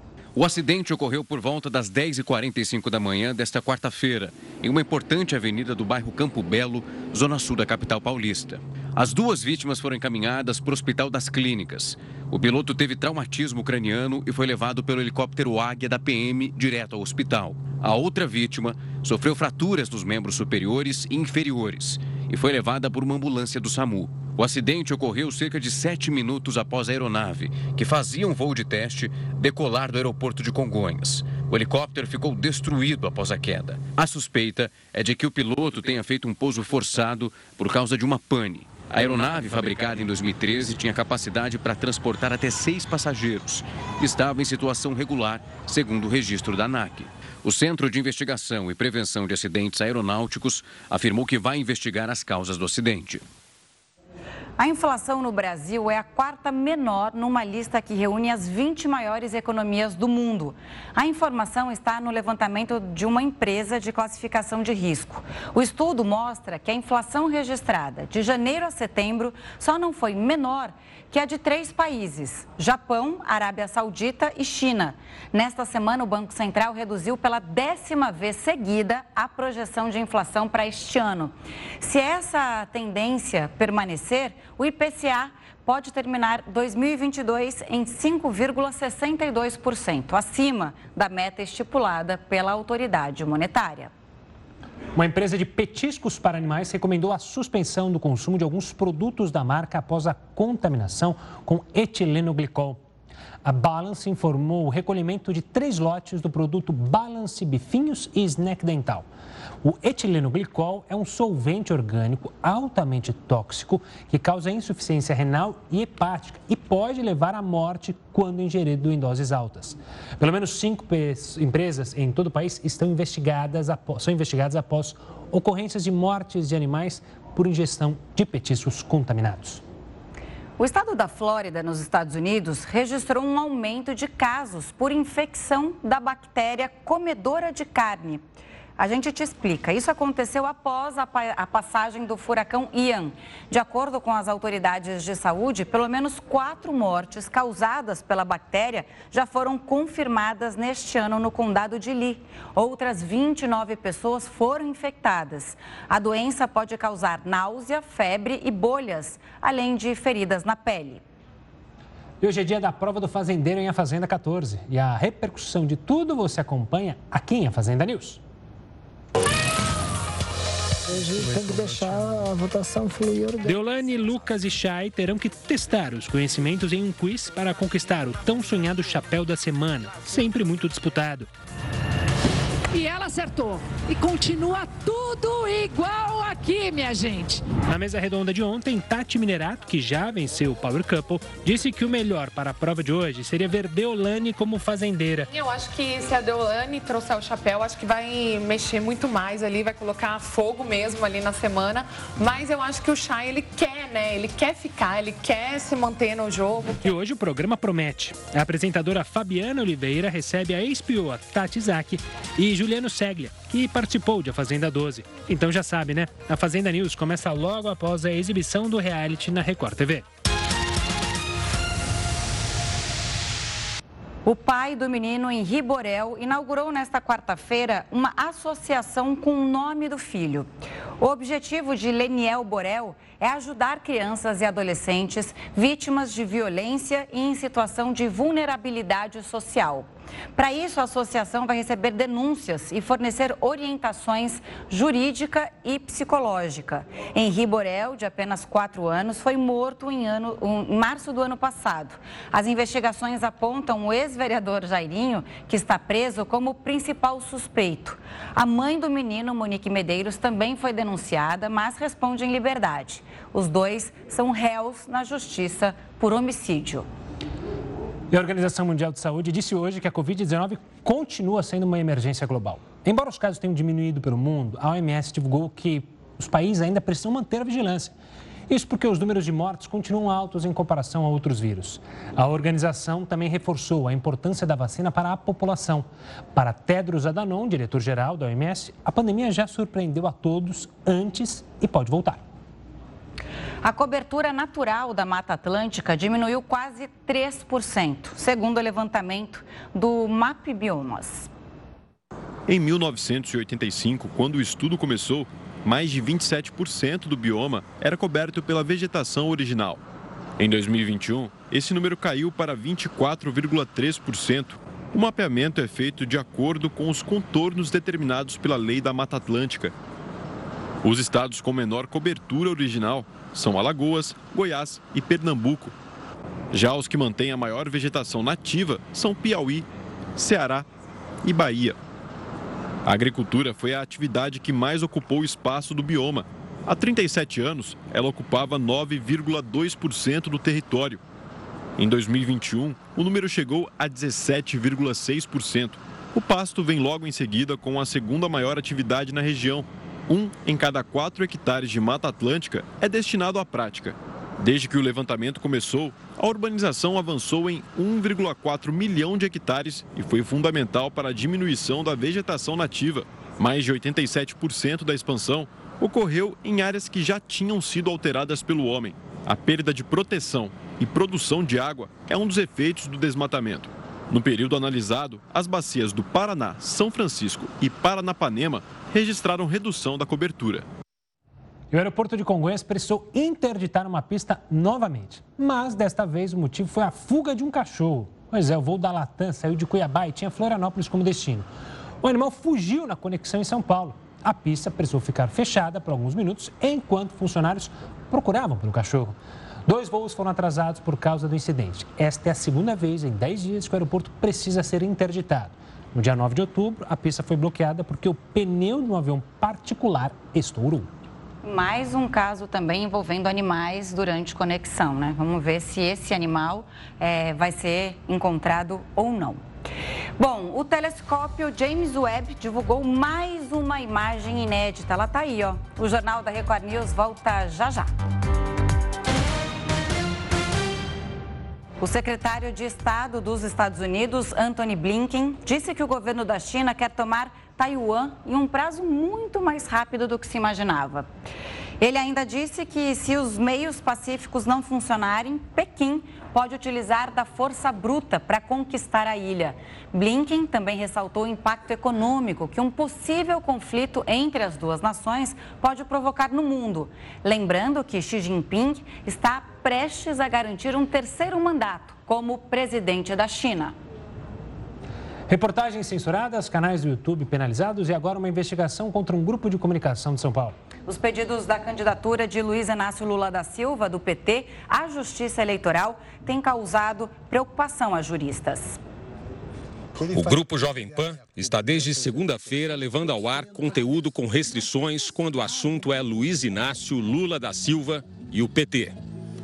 O acidente ocorreu por volta das 10h45 da manhã desta quarta-feira, em uma importante avenida do bairro Campo Belo, zona sul da capital paulista. As duas vítimas foram encaminhadas para o Hospital das Clínicas. O piloto teve traumatismo craniano e foi levado pelo helicóptero Águia da PM direto ao hospital. A outra vítima sofreu fraturas nos membros superiores e inferiores e foi levada por uma ambulância do SAMU. O acidente ocorreu cerca de sete minutos após a aeronave, que fazia um voo de teste, decolar do aeroporto de Congonhas. O helicóptero ficou destruído após a queda. A suspeita é de que o piloto tenha feito um pouso forçado por causa de uma pane. A aeronave, fabricada em 2013, tinha capacidade para transportar até seis passageiros. Estava em situação regular, segundo o registro da ANAC. O Centro de Investigação e Prevenção de Acidentes Aeronáuticos afirmou que vai investigar as causas do acidente. A inflação no Brasil é a quarta menor numa lista que reúne as 20 maiores economias do mundo. A informação está no levantamento de uma empresa de classificação de risco. O estudo mostra que a inflação registrada de janeiro a setembro só não foi menor que é de três países: Japão, Arábia Saudita e China. Nesta semana, o Banco Central reduziu pela décima vez seguida a projeção de inflação para este ano. Se essa tendência permanecer, o IPCA pode terminar 2022 em 5,62%, acima da meta estipulada pela autoridade monetária. Uma empresa de petiscos para animais recomendou a suspensão do consumo de alguns produtos da marca após a contaminação com etilenoglicol. A Balance informou o recolhimento de três lotes do produto Balance Bifinhos e Snack Dental. O etilenoglicol é um solvente orgânico altamente tóxico que causa insuficiência renal e hepática e pode levar à morte quando ingerido em doses altas. Pelo menos cinco empresas em todo o país estão investigadas após, são investigadas após ocorrências de mortes de animais por ingestão de petiscos contaminados. O estado da Flórida, nos Estados Unidos, registrou um aumento de casos por infecção da bactéria comedora de carne. A gente te explica. Isso aconteceu após a, a, passagem do furacão Ian. De acordo com as autoridades de saúde, pelo menos quatro mortes causadas pela bactéria já foram confirmadas neste ano no condado de Lee. Outras 29 pessoas foram infectadas. A doença pode causar náusea, febre e bolhas, além de feridas na pele. E hoje é dia da prova do fazendeiro em A Fazenda 14. E a repercussão de tudo você acompanha aqui em A Fazenda News. Hoje tem que deixar a votação fluir orgânica. Deolane, Lucas e Chay terão que testar os conhecimentos em um quiz para conquistar o tão sonhado chapéu da semana, sempre muito disputado. E ela acertou. E continua tudo igual aqui, minha gente. Na mesa redonda de ontem, Tati Minerato, que já venceu o Power Couple, disse que o melhor para a prova de hoje seria ver Deolane como fazendeira. Eu acho que se a Deolane trouxer o chapéu, acho que vai mexer muito mais ali, vai colocar fogo mesmo ali na semana. Mas eu acho que o Chay, ele quer, né? Ele quer ficar, ele quer se manter no jogo. E hoje o programa promete. A apresentadora Fabiana Oliveira recebe a ex-pioa Tati Zaki e Juliano Seglia, que participou de A Fazenda 12. Então já sabe, né? A Fazenda News começa logo após a exibição do reality na Record TV. O pai do menino Henri Borel inaugurou nesta quarta-feira uma associação com o nome do filho. O objetivo de Leniel Borel é ajudar crianças e adolescentes vítimas de violência e em situação de vulnerabilidade social. Para isso, a associação vai receber denúncias e fornecer orientações jurídica e psicológica. Henri Borel, de apenas 4 anos, foi morto em, ano, em março do ano passado. As investigações apontam o ex-vereador Jairinho, que está preso, como principal suspeito. A mãe do menino, Monique Medeiros, também foi denunciada, mas responde em liberdade. Os dois são réus na justiça por homicídio. E a Organização Mundial de Saúde disse hoje que a Covid-19 continua sendo uma emergência global. Embora os casos tenham diminuído pelo mundo, a OMS divulgou que os países ainda precisam manter a vigilância. Isso porque os números de mortes continuam altos em comparação a outros vírus. A organização também reforçou a importância da vacina para a população. Para Tedros Adhanom, diretor-geral da OMS, a pandemia já surpreendeu a todos antes e pode voltar. A cobertura natural da Mata Atlântica diminuiu quase 3%, segundo o levantamento do MAP Biomas. Em 1985, quando o estudo começou, mais de 27% do bioma era coberto pela vegetação original. Em 2021, esse número caiu para 24,3%. O mapeamento é feito de acordo com os contornos determinados pela Lei da Mata Atlântica. Os estados com menor cobertura original são Alagoas, Goiás e Pernambuco. Já os que mantêm a maior vegetação nativa são Piauí, Ceará e Bahia. A agricultura foi a atividade que mais ocupou o espaço do bioma. Há 37 anos, ela ocupava 9,2% do território. Em 2021, o número chegou a 17,6%. O pasto vem logo em seguida com a segunda maior atividade na região. Um em cada quatro hectares de Mata Atlântica é destinado à prática. Desde que o levantamento começou, a urbanização avançou em 1,4 milhão de hectares e foi fundamental para a diminuição da vegetação nativa. Mais de 87% da expansão ocorreu em áreas que já tinham sido alteradas pelo homem. A perda de proteção e produção de água é um dos efeitos do desmatamento. No período analisado, as bacias do Paraná, São Francisco e Paranapanema registraram redução da cobertura. E o aeroporto de Congonhas precisou interditar uma pista novamente. Mas desta vez o motivo foi a fuga de um cachorro. Pois é, o voo da Latam saiu de Cuiabá e tinha Florianópolis como destino. O animal fugiu na conexão em São Paulo. A pista precisou ficar fechada por alguns minutos enquanto funcionários procuravam pelo cachorro. Dois voos foram atrasados por causa do incidente. Esta é a segunda vez em 10 dias que o aeroporto precisa ser interditado. No dia 9 de outubro, a pista foi bloqueada porque o pneu de um avião particular estourou. Mais um caso também envolvendo animais durante conexão, né? Vamos ver se esse animal é, vai ser encontrado ou não. Bom, o telescópio James Webb divulgou mais uma imagem inédita. Ela está aí, ó. O Jornal da Record News volta já já. O secretário de Estado dos Estados Unidos, Anthony Blinken, disse que o governo da China quer tomar Taiwan em um prazo muito mais rápido do que se imaginava. Ele ainda disse que se os meios pacíficos não funcionarem, Pequim pode utilizar da força bruta para conquistar a ilha. Blinken também ressaltou o impacto econômico que um possível conflito entre as duas nações pode provocar no mundo. Lembrando que Xi Jinping está prestes a garantir um terceiro mandato como presidente da China. Reportagens censuradas, canais do YouTube penalizados e agora uma investigação contra um grupo de comunicação de São Paulo. Os pedidos da candidatura de Luiz Inácio Lula da Silva, do PT, à Justiça Eleitoral têm causado preocupação a juristas. O Grupo Jovem Pan está desde segunda-feira levando ao ar conteúdo com restrições quando o assunto é Luiz Inácio Lula da Silva e o PT.